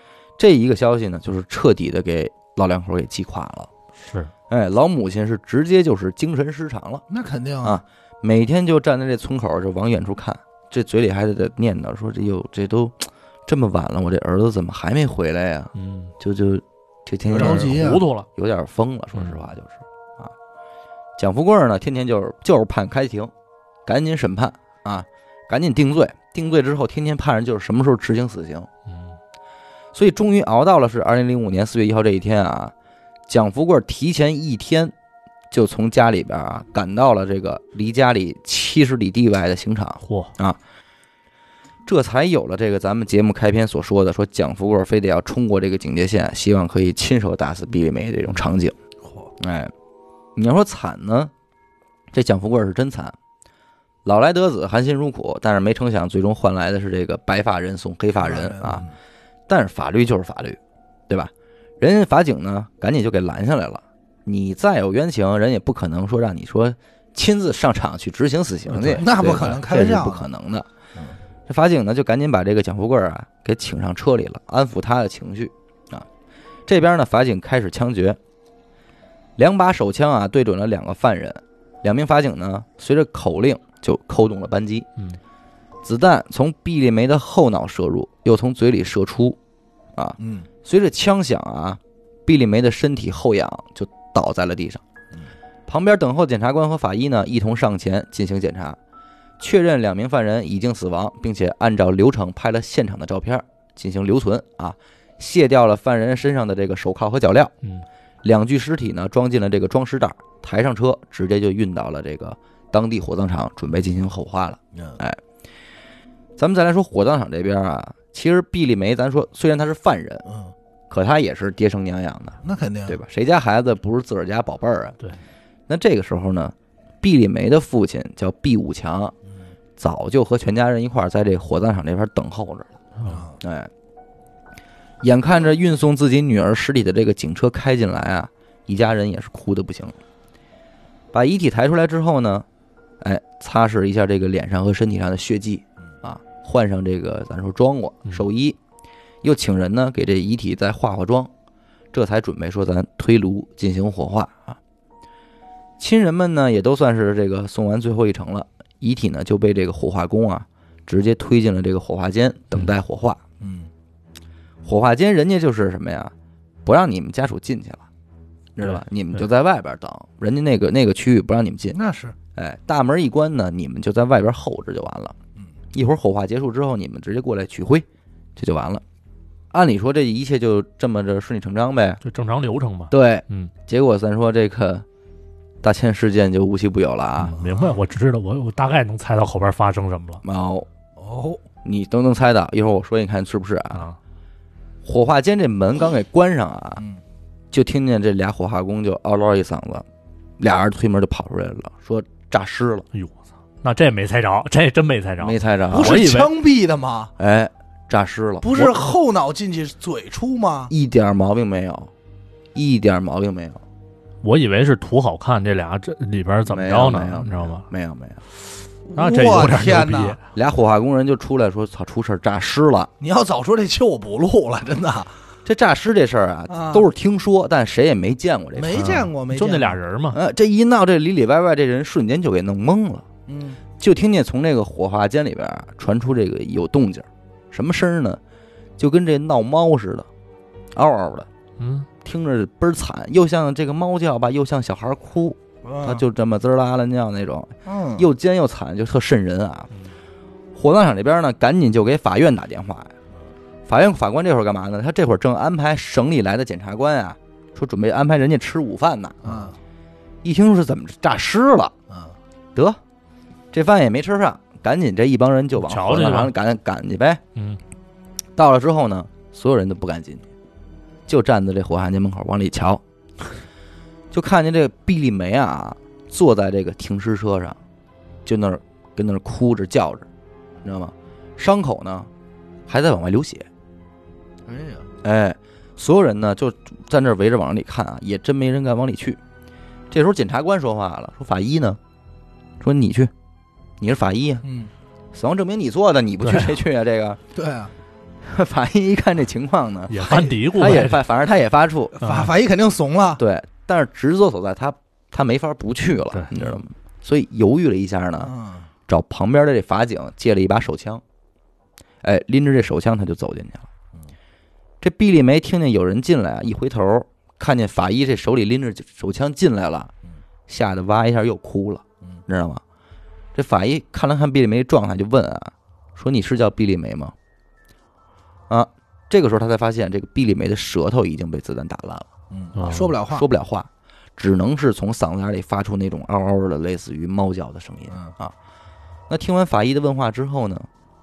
这一个消息呢，就是彻底的给老两口给击垮了。是哎，老母亲是直接就是精神失常了，那肯定啊每天就站在这村口就往远处看，这嘴里还得念哎叨说：“这哟，这都这么晚了，我这儿子怎么还没回来呀、嗯，就就这天天有就点着是急啊糊涂了，有点疯了，说实话就是啊。蒋富贵呢，天天就是就是盼开庭，赶紧审判啊，赶紧定罪。定罪之后，天天盼着就是什么时候执行死刑。嗯，所以终于熬到了是二零零五年四月一号这一天啊，蒋富贵提前一天就从家里边啊赶到了这个离家里七十里地外的刑场，嚯，这才有了这个咱们节目开篇所说的说蒋富贵非得要冲过这个警戒线，希望可以亲手打死毕丽梅这种场景。嚯，哎，你要说惨呢，这蒋富贵是真惨，老来得子，含辛茹苦，但是没成想最终换来的是这个白发人送黑发人啊。嗯，但是法律就是法律，对吧？人家法警呢，赶紧就给拦下来了。你再有冤情，人也不可能说让你说亲自上场去执行死刑去嗯对，那不可对吧能开玩这是笑不可能的嗯。这法警呢，就赶紧把这个蒋富贵啊给请上车里了，安抚他的情绪啊。这边呢，法警开始枪决，两把手枪啊对准了两个犯人，两名法警呢随着口令就扣动了扳机。嗯，子弹从毕丽梅的后脑射入，又从嘴里射出，啊，嗯，随着枪响啊，毕丽梅的身体后仰，就倒在了地上嗯。旁边等候检察官和法医呢，一同上前进行检查，确认两名犯人已经死亡，并且按照流程拍了现场的照片进行留存啊，卸掉了犯人身上的这个手铐和脚镣，嗯，两具尸体呢装进了这个装尸袋，抬上车，直接就运到了这个当地火葬场，准备进行火化了。嗯咱们再来说火葬场这边啊，其实毕丽梅，咱说虽然她是犯人，嗯，可她也是爹生娘养的，那肯定对吧？谁家孩子不是自个儿家宝贝儿啊？对。那这个时候呢，毕丽梅的父亲叫毕武强，早就和全家人一块儿在这火葬场这边等候着啊啊，了。哎，眼看着运送自己女儿尸体的这个警车开进来啊，一家人也是哭的不行了。把遗体抬出来之后呢，哎，擦拭一下这个脸上和身体上的血迹，嗯啊，换上这个咱说装过嗯寿衣，又请人呢给这遗体再化化妆，这才准备说咱推炉进行火化啊。亲人们呢也都算是这个送完最后一程了，遗体呢就被这个火化工啊直接推进了这个火化间，等待火化。嗯，火化间人家就是什么呀，不让你们家属进去了，知道吧？你们就在外边等，人家那个那个区域不让你们进。嗯那是哎，大门一关呢，你们就在外边候着就完了嗯。一会儿火化结束之后，你们直接过来取灰，这就完了。按理说这一切就这么着顺理成章呗。就正常流程嘛，对，嗯，结果咱说这个大千事件就无奇不有了啊。明白，我知道，我我大概能猜到后边发生什么了猫，哦，你都能猜到，一会儿我说你看是不是啊？啊，火化间这门刚给关上啊，嗯就听见这俩火化工就嗷唠一嗓子，俩人推门就跑出来了，说诈尸了，哎呦我操，那这没猜着，这真没猜着，没猜着啊，不我以是为枪毙的吗？哎，诈尸了，不是后脑进去嘴出吗？一点毛病没有，一点毛病没有，我以为是图好看，这俩这里边怎么着没有没呢有？你知道吗？没有没有，那啊这有我点天牛逼哪！，俩火化工人就出来说：“操，出事儿，诈尸了你要早说这期我不录了，真的！”这诈尸这事儿啊，啊都是听说，但谁也没见过这事儿。没见过，没就那俩人，人嘛，呃，这一闹，这里里外外这人瞬间就给弄懵了，嗯，就听见从这个火化间里边啊传出这个有动静儿，什么声儿呢？就跟这闹猫似的，嗷嗷的，嗯，听着倍儿惨，又像这个猫叫吧，又像小孩哭，它他就这么滋儿啦啦尿那种。嗯又尖又惨，就特瘆人啊嗯。火葬场这边呢，赶紧就给法院打电话呀。法院法官这会儿干嘛呢？他这会儿正安排省里来的检察官啊，说准备安排人家吃午饭呢。嗯一听说是怎么着诈尸了，嗯得这饭也没吃上，赶紧这一帮人就往瞧火去吧葬场赶赶去呗。嗯，到了之后呢，所有人都不敢进去，就站在这火化间门口往里瞧， 就看见这个毕丽梅啊，坐在这个停尸车上，就那儿跟那儿哭着叫着，你知道吗？伤口呢还在往外流血，哎呀，哎，所有人呢就在那儿围着往里看啊，也真没人敢往里去。这时候检察官说话了，说法医呢，说你去，你是法医呀、嗯，死亡证明你做的，你不去对啊谁去啊？这个 对啊，法医一看这情况呢，也犯嘀咕哎他也呗，发，反正他也发怵，法法医肯定怂了，对，但是职责所在，他他没法不去对了，你知道吗？所以犹豫了一下呢，嗯，找旁边的这法警借了一把手枪，哎，拎着这手枪他就走进去了嗯。这毕丽梅听见有人进来啊，一回头看见法医这手里拎着手枪进来了，吓得哇一下又哭了，嗯你知道吗？这法医看了看毕丽梅状态，就问啊，说你是叫毕丽梅吗？啊，这个时候他才发现这个毕丽梅的舌头已经被子弹打烂了。啊嗯，说不了话，说不了话，只能是从嗓子眼里发出那种嗷嗷的类似于猫叫的声音嗯啊。那听完法医的问话之后呢，